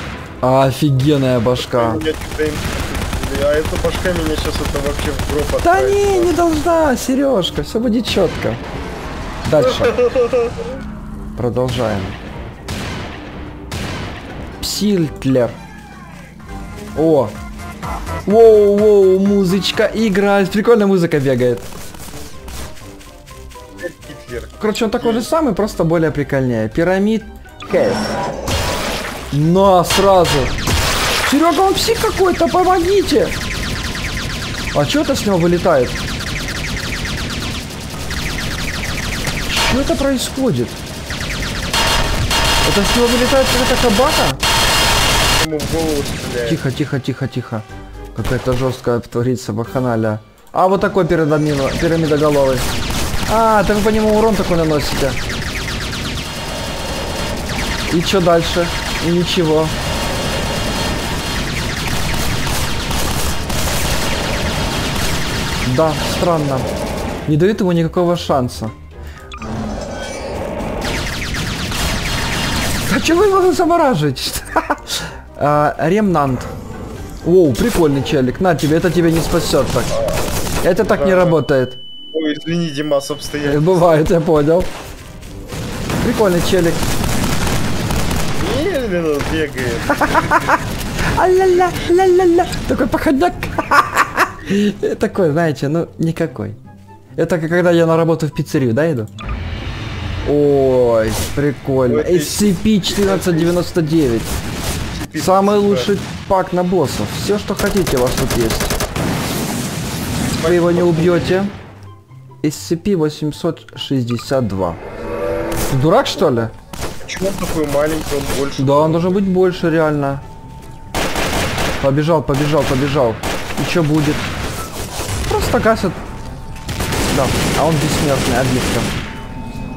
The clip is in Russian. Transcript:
Офигенная башка. Им- А эта башка меня сейчас это вообще в гроб Да не, не должна, Сережка, все будет четко. Дальше. Продолжаем. Псильтлер. О. Воу, воу, музычка играет. Прикольная музыка бегает. Короче, он такой же самый, просто более прикольнее. Пирамид Кэт. На, сразу. Серега, он псих какой-то, помогите. А что это с него вылетает? Что это происходит? Это с него вылетает какая-то кабака? Ему в голову стреляет. Тихо, тихо, тихо, тихо. Какая-то жесткая творится баханаля. А вот такой пирамидо, пирамидоголовый. А, это вы по нему урон такой наносите. И что дальше? И ничего. Да, странно. Не дают ему никакого шанса. А что вы его замораживаете? А, Ремнант. Воу, прикольный челик. На тебе, это тебя не спасет так. Это так не работает. Ой, извини, Димас, Э, обстоятельства. Бывает, я понял. Прикольный челик. Медленно бегает. А-ля-ля, ля-ля-ля. Такой походняк. Такой, знаете, ну, никакой. Это как когда я на работу в пиццерию, да, иду? Ой, прикольно. Ой, ты- SCP-1499. Самый лучший пак на боссов. Все, что хотите, у вас тут есть. Вы его не убьете. SCP-862. Ты дурак, что ли? Почему он такой маленький, он больше? Да, он должен быть больше, реально. Побежал, побежал, побежал. И что будет? Просто гасят. Да, а он бессмертный, обидка.